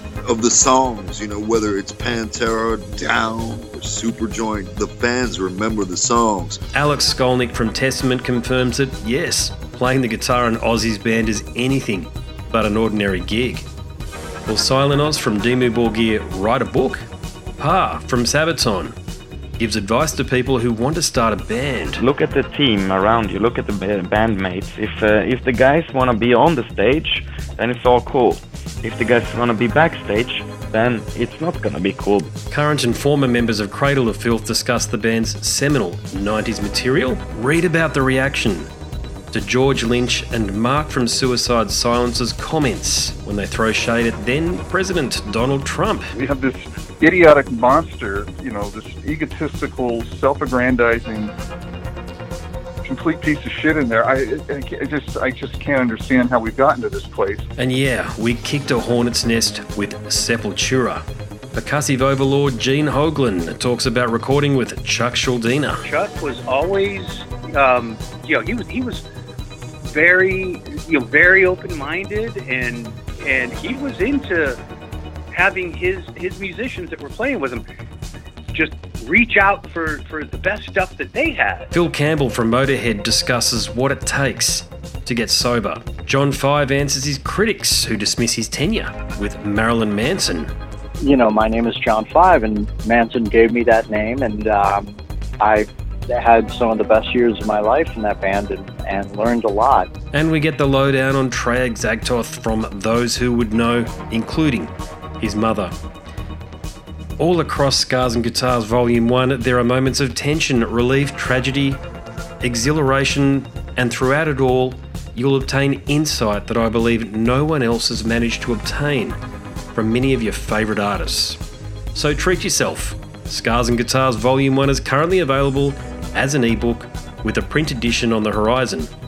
of the songs, you know, whether it's Pantera, Down, or Superjoint, the fans remember the songs. Alex Skolnick from Testament confirms that, yes, playing the guitar in Ozzy's band is anything but an ordinary gig. Will Silenoz from Dimmu Borgir write a book? Pär from Sabaton gives advice to people who want to start a band. Look at the team around you. Look at the bandmates. If uh, if the guys want to be on the stage, then it's all cool. If the guys want to be backstage, then it's not gonna be cool. Current and former members of Cradle of Filth discuss the band's seminal 90s material. Read about the reaction to George Lynch and Mark from Suicide Silence's comments when they throw shade at then President Donald Trump. We have this idiotic monster, you know, this egotistical, self aggrandizing complete piece of shit in there. I, I, just I just can't understand how we've gotten to this place. And yeah, we kicked a hornet's nest with Sepultura. Percussive overlord Gene Hoglan talks about recording with Chuck Schuldiner. Chuck was always, um, you know, he was he was very, you know, very open-minded, and and he was into having his his musicians that were playing with him just reach out for for the best stuff that they have. Phil Campbell from Motorhead discusses what it takes to get sober. John Five answers his critics who dismiss his tenure with Marilyn Manson. You know, my name is John Five, and Manson gave me that name, and um, I had some of the best years of my life in that band and, and learned a lot. And we get the lowdown on Trey Azagthoth from those who would know, including his mother. All across Scars and Guitars Volume 1, there are moments of tension, relief, tragedy, exhilaration, and throughout it all, you'll obtain insight that I believe no one else has managed to obtain from many of your favourite artists. So treat yourself. Scars and Guitars Volume 1 is currently available as an ebook with a print edition on the horizon.